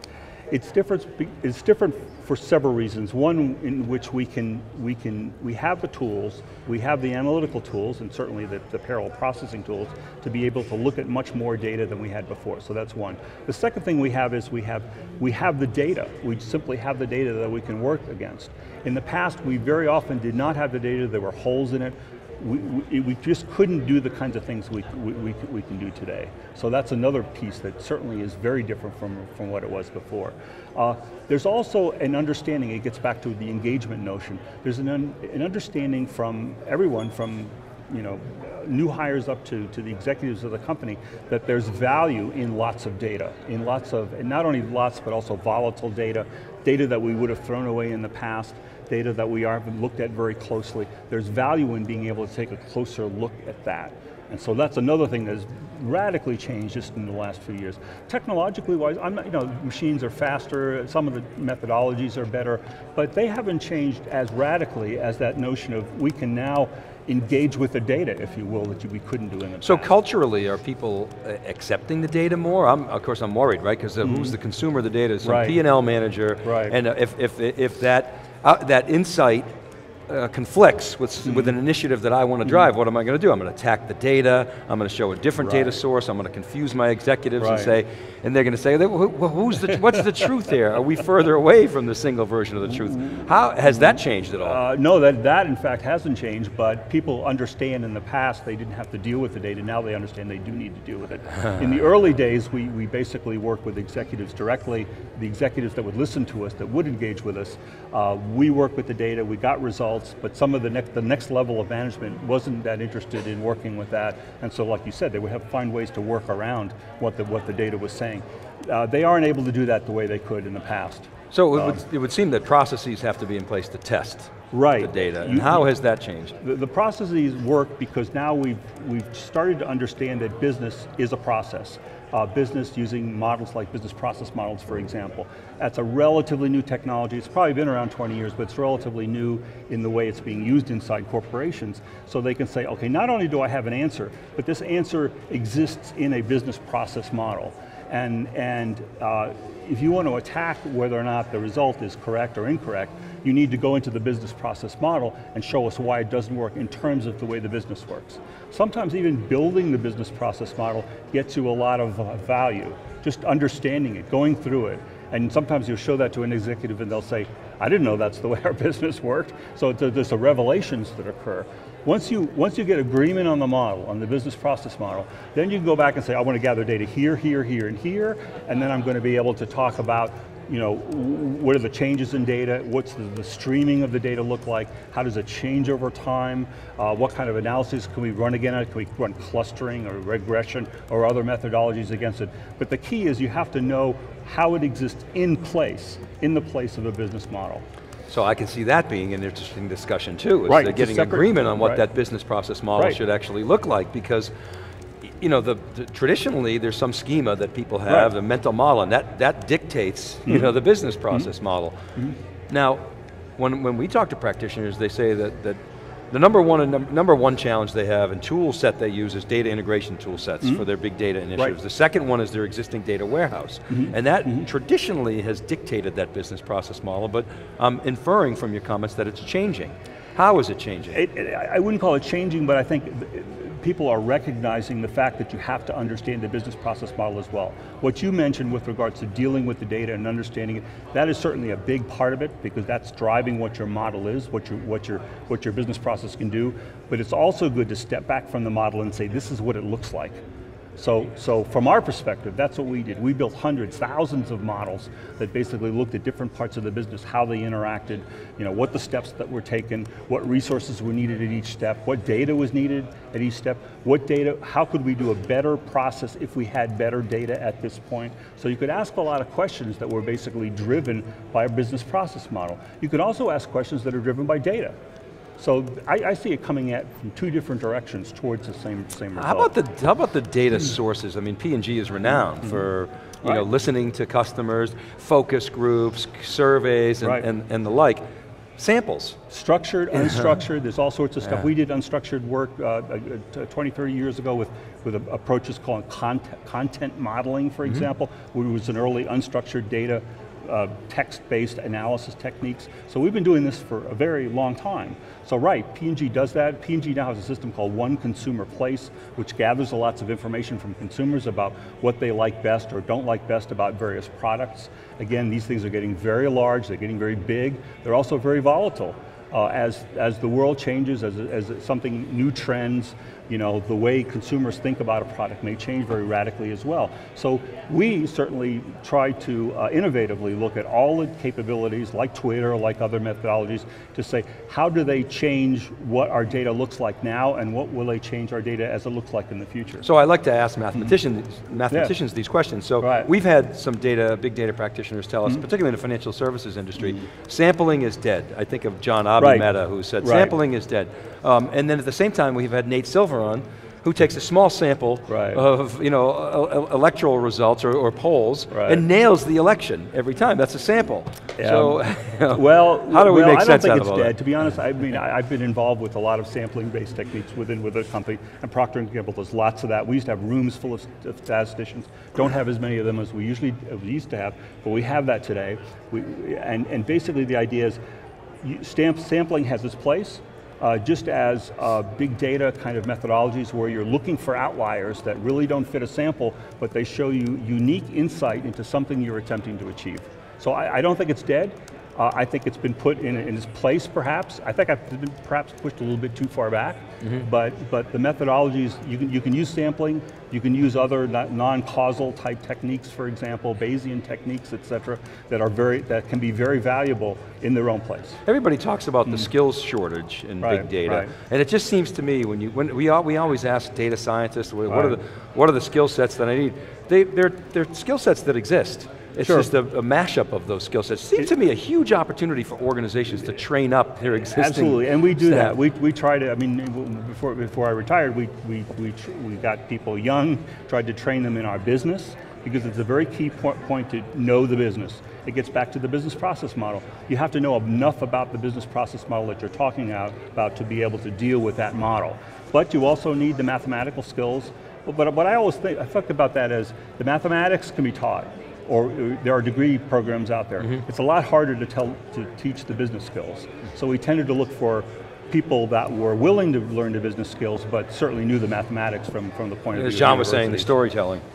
It's different, it's different for several reasons. One in which we can, we can, we have the tools, we have the analytical tools, and certainly the, the parallel processing tools, to be able to look at much more data than we had before, so that's one. The second thing we have is we have, we have the data. We simply have the data that we can work against. In the past, we very often did not have the data, there were holes in it, we, we, we just couldn't do the kinds of things we, we, we, can do today. So that's another piece that certainly is very different from, from what it was before. Uh, there's also an understanding, it gets back to the engagement notion, there's an, un, an understanding from everyone, from you know, new hires up to, to the executives of the company, that there's value in lots of data, in lots of, and not only lots, but also volatile data, data that we would have thrown away in the past, data that we haven't looked at very closely. There's value in being able to take a closer look at that. And so that's another thing that's radically changed just in the last few years. Technologically wise, I'm not, you know, machines are faster, some of the methodologies are better, but they haven't changed as radically as that notion of we can now engage with the data, if you will, that you, we couldn't do in the So past. culturally, are people uh, accepting the data more? I'm, of course, I'm worried, right? Because who's the consumer of the data? Some Mm-hmm. Right. P&L manager. Right. And uh, if, if, if that, uh, that insight uh, conflicts with, Mm-hmm. with an initiative that I want to drive, what am I going to do? I'm going to attack the data, I'm going to show a different data source, I'm going to confuse my executives and say, and they're going to say, "Who- who- who's the, what's the truth here? Are we further away from the single version of the truth? How, has that changed at all? Uh, no, that, that in fact hasn't changed, but people understand in the past they didn't have to deal with the data, now they understand they do need to deal with it. in the early days, we, we basically worked with executives directly, the executives that would listen to us, that would engage with us. Uh, we worked with the data, we got results, but some of the next, the next level of management wasn't that interested in working with that, and so like you said, they would have to find ways to work around what the, what the data was saying. Uh, they aren't able to do that the way they could in the past. so it would, it would seem that processes have to be in place to test Right. the data. And You- how has that changed? The, the processes work because now we've, we've started to understand that business is a process. Uh, business using models like business process models, for example. That's a relatively new technology. It's probably been around 20 years, but it's relatively new in the way it's being used inside corporations. So they can say, okay, not only do I have an answer, but this answer exists in a business process model. And, and uh, if you want to attack whether or not the result is correct or incorrect, you need to go into the business process model and show us why it doesn't work in terms of the way the business works. Sometimes even building the business process model gets you a lot of uh, value, just understanding it, going through it. And sometimes you'll show that to an executive and they'll say, I didn't know that's the way our business worked. So there's the revelations that occur. Once you, once you get agreement on the model, on the business process model, then you can go back and say, I want to gather data here, here, here, and here, and then I'm going to be able to talk about you know, what are the changes in data? What's the, the streaming of the data look like? How does it change over time? Uh, what kind of analysis can we run against it? Can we run clustering or regression or other methodologies against it? But the key is you have to know how it exists in place, in the place of a business model. So I can see that being an interesting discussion too, is Right, getting separate- agreement on what right. that business process model Right. should actually look like because you know, the, the- traditionally there's some schema that people have, Right. Mm-hmm. a mental model, and that, that dictates you know, the business process model. Now, when, when we talk to practitioners, they say that, that The number one number one challenge they have and tool set they use is data integration tool sets mm -hmm. for their big data initiatives. Right. The second one is their existing data warehouse. Mm -hmm. And that mm -hmm. traditionally has dictated that business process model, but I'm inferring from your comments that it's changing. How is it changing? It, it, I wouldn't call it changing, but I think people are recognizing the fact that you have to understand the business process model as well. What you mentioned with regards to dealing with the data and understanding it, that is certainly a big part of it because that's driving what your model is, what your, what your, what your business process can do, but it's also good to step back from the model and say, this is what it looks like. So, so from our perspective, that's what we did. We built hundreds, thousands of models that basically looked at different parts of the business, how they interacted, you know, what the steps that were taken, what resources were needed at each step, what data was needed at each step, what data, how could we do a better process if we had better data at this point. So you could ask a lot of questions that were basically driven by a business process model. You could also ask questions that are driven by data. So I, I, see it coming at from two different directions towards the same same result. How about the how about the data sources? I mean, P&G is renowned mm -hmm. for you right. know listening to customers, focus groups, surveys, and, right. and, and the like. Samples. Structured, unstructured, there's all sorts of stuff. Yeah. We did unstructured work uh, uh, 20, 30 years ago with, with approaches called content, content modeling, for mm -hmm. example, which was an early unstructured data uh, text-based analysis techniques. So we've been doing this for a very long time. So right, P&G does that. P&G now has a system called One Consumer Place, which gathers lots of information from consumers about what they like best or don't like best about various products. Again, these things are getting very large, they're getting very big, they're also very volatile. Uh, as, as the world changes, as, as something new trends, you know, the way consumers think about a product may change very radically as well. So we certainly try to uh, innovatively look at all the capabilities, like Twitter, like other methodologies, to say, how do they change what our data looks like now, and what will they change our data as it looks like in the future? So I like to ask mathematicians, mm-hmm. mathematicians yeah. these questions. So right. we've had some data, big data practitioners tell us, mm -hmm. particularly in the financial services industry, mm -hmm. sampling is dead. I think of John Abimeta, right. who said right. sampling is dead. Um, and then at the same time, we've had Nate Silver on, who takes a small sample right. of you know, electoral results or, or polls right. and nails the election every time. That's a sample. Yeah. So, well, how do we well, make sense out of all that? To be honest, I mean, I, have been involved with a lot of sampling-based techniques within with a company, and Procter and Gamble does lots of that. We used to have rooms full of, of statisticians. Don't have as many of them as we usually we used to have, but we have that today. We, and, and basically, the idea is, stamp sampling has its place uh, just as uh, big data kind of methodologies where you're looking for outliers that really don't fit a sample, but they show you unique insight into something you're attempting to achieve. So I, I don't think it's dead. Uh, I think it's been put in, in its place, perhaps. I think I've been perhaps pushed a little bit too far back, mm -hmm. but, but the methodologies, you can, you can use sampling, you can use other non-causal type techniques, for example, Bayesian techniques, et cetera, that, are very, that can be very valuable in their own place. Everybody talks about mm -hmm. the skills shortage in right, big data, right. and it just seems to me, when you, when we, we always ask data scientists, what, right. are, the, what are the skill sets that I need? They, they're, they're skill sets that exist. It's sure. just a, a, mashup of those skill sets. Seems it, to me a huge opportunity for organizations to train up their existing Absolutely, and we do staff. that. We, we try to, I mean, before, before I retired, we, we, we, we got people young, tried to train them in our business, because it's a very key point to know the business. It gets back to the business process model. You have to know enough about the business process model that you're talking about to be able to deal with that model. But you also need the mathematical skills. But what I always think, I think about that as the mathematics can be taught or uh, there are degree programs out there. Mm -hmm. It's a lot harder to, tell, to teach the business skills. So we tended to look for people that were willing to learn the business skills, but certainly knew the mathematics from, from the point of view As John was saying, the storytelling.